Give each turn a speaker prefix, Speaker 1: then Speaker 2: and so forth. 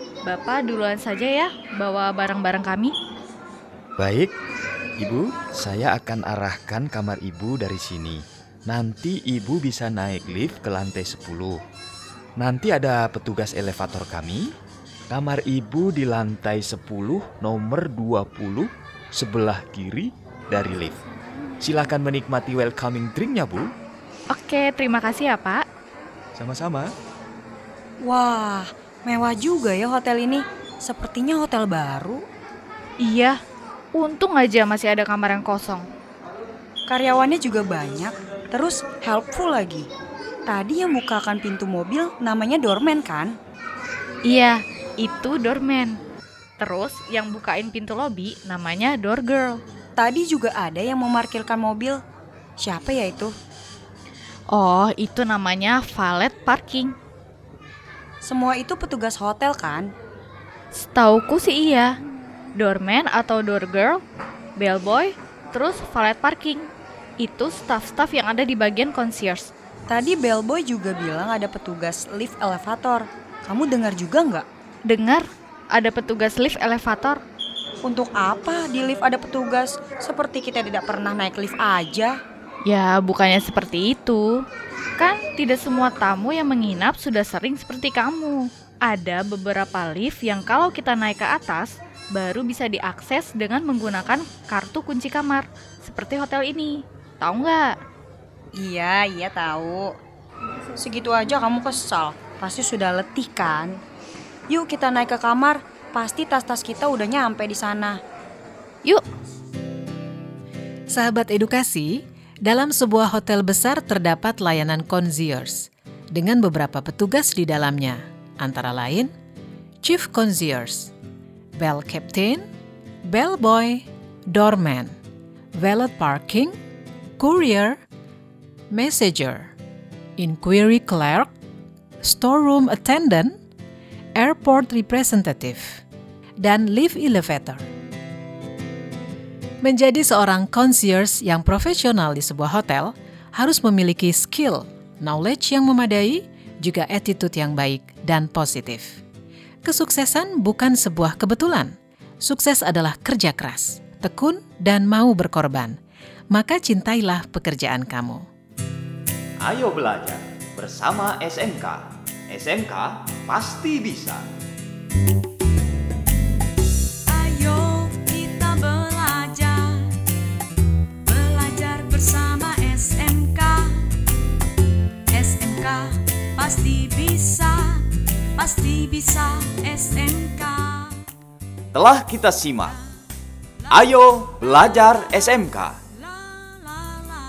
Speaker 1: Bapak duluan saja ya bawa barang-barang kami.
Speaker 2: Baik, Ibu, saya akan arahkan kamar Ibu dari sini. Nanti Ibu bisa naik lift ke lantai 10. Nanti ada petugas elevator kami. Kamar Ibu di lantai 10 nomor 20 sebelah kiri dari lift. Silakan menikmati welcoming drinknya, Bu.
Speaker 1: Oke, terima kasih ya, Pak.
Speaker 2: Sama-sama.
Speaker 3: Wah, mewah juga ya hotel ini. Sepertinya hotel baru.
Speaker 1: Iya, untung aja masih ada kamar yang kosong.
Speaker 3: Karyawannya juga banyak, terus helpful lagi. Tadi yang bukakan pintu mobil namanya doorman kan?
Speaker 1: Iya, itu doorman. Terus yang bukain pintu lobi namanya door girl.
Speaker 3: Tadi juga ada yang memarkirkan mobil. Siapa ya itu?
Speaker 1: Oh, itu namanya valet parking.
Speaker 3: Semua itu petugas hotel kan?
Speaker 1: Setauku sih iya. Doorman atau door girl, bellboy, terus valet parking. Itu staff-staff yang ada di bagian concierge.
Speaker 3: Tadi bellboy juga bilang ada petugas lift elevator. Kamu dengar juga nggak?
Speaker 1: Dengar, ada petugas lift elevator.
Speaker 3: Untuk apa di lift ada petugas? Seperti kita tidak pernah naik lift aja.
Speaker 1: Ya, bukannya seperti itu. Kan tidak semua tamu yang menginap sudah sering seperti kamu. Ada beberapa lift yang kalau kita naik ke atas, baru bisa diakses dengan menggunakan kartu kunci kamar. Seperti hotel ini. Tahu nggak?
Speaker 3: Iya, iya tahu. Segitu aja kamu kesal. Pasti sudah letih kan? Yuk kita naik ke kamar. Pasti tas-tas kita udah nyampe di sana.
Speaker 1: Yuk,
Speaker 4: Sahabat edukasi, dalam sebuah hotel besar terdapat layanan concierge dengan beberapa petugas di dalamnya, antara lain Chief Concierge, Bell Captain, Bellboy, Doorman, Valet Parking, Courier, Messenger, Inquiry Clerk, Storeroom Attendant, Airport Representative, dan Lift Elevator. Menjadi seorang concierge yang profesional di sebuah hotel harus memiliki skill, knowledge yang memadai, juga attitude yang baik dan positif. Kesuksesan bukan sebuah kebetulan. Sukses adalah kerja keras, tekun, dan mau berkorban. Maka cintailah pekerjaan kamu.
Speaker 2: Ayo belajar bersama SMK. SMK pasti bisa.
Speaker 5: Bisa SMK.
Speaker 2: Telah kita simak. Ayo belajar SMK.